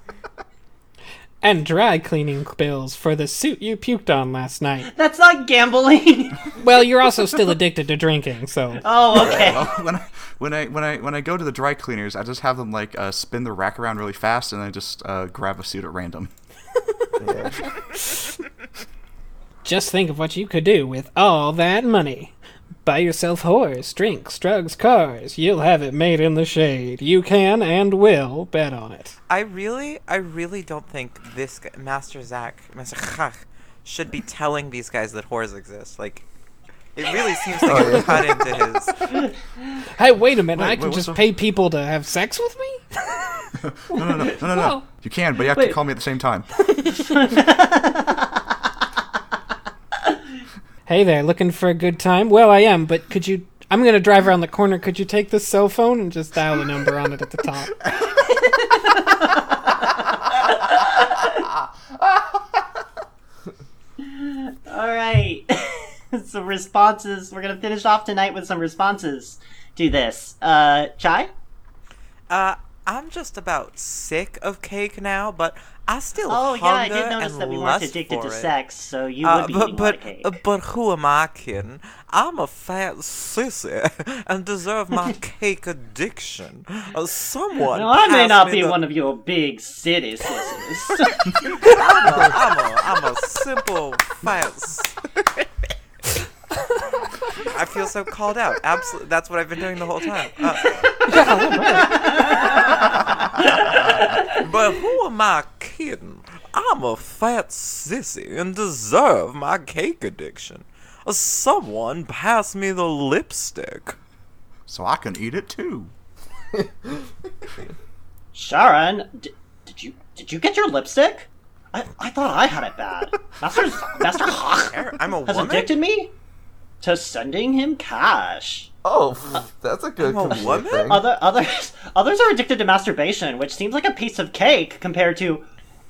and dry cleaning bills for the suit you puked on last night. That's not gambling. Well, you're also still addicted to drinking, so. Oh, okay. Well, when I when I when I when I go to the dry cleaners, I just have them like uh, spin the rack around really fast, and then I just uh, grab a suit at random. Just think of what you could do with all that money. Buy yourself whores, drinks, drugs, cars. You'll have it made in the shade. You can and will bet on it. I really, I really don't think this g- Master Zach, Master Chach, should be telling these guys that whores exist. Like, it really seems like Oh, a yeah. cut into his. Hey, wait a minute. Wait, I wait, can what's just the- pay people to have sex with me? No, no, no, no, no, no. Well- You can, but you have Wait. to call me at the same time. Hey there, looking for a good time? Well, I am, but could you. I'm going to drive around the corner. Could you take this cell phone and just dial the number on it at the top? All right. some responses. We're going to finish off tonight with some responses to this. Uh, Chai? Uh, I'm just about sick of cake now, but I still Oh, yeah, I hunger did notice and that we weren't lust addicted for to it. sex, so you would be but, eating a lot but, of cake. uh, But who am I kidding? I'm a fat sissy and deserve my cake addiction. Uh, someone. No, I may pass not me be the- one of your big city sisters. I'm a, I'm a, I'm a simple fat. s- I feel so called out. Absolutely, that's what I've been doing the whole time. Uh, but who am I kidding? I'm a fat sissy and deserve my cake addiction. Uh, Someone pass me the lipstick. So I can eat it too. Sharon, d- did you did you get your lipstick? I, I thought I had it bad. Master Master Hawk I'm a has woman? addicted me to sending him cash. Oh, that's a good I'm comedic thing. Other others others are addicted to masturbation, which seems like a piece of cake compared to.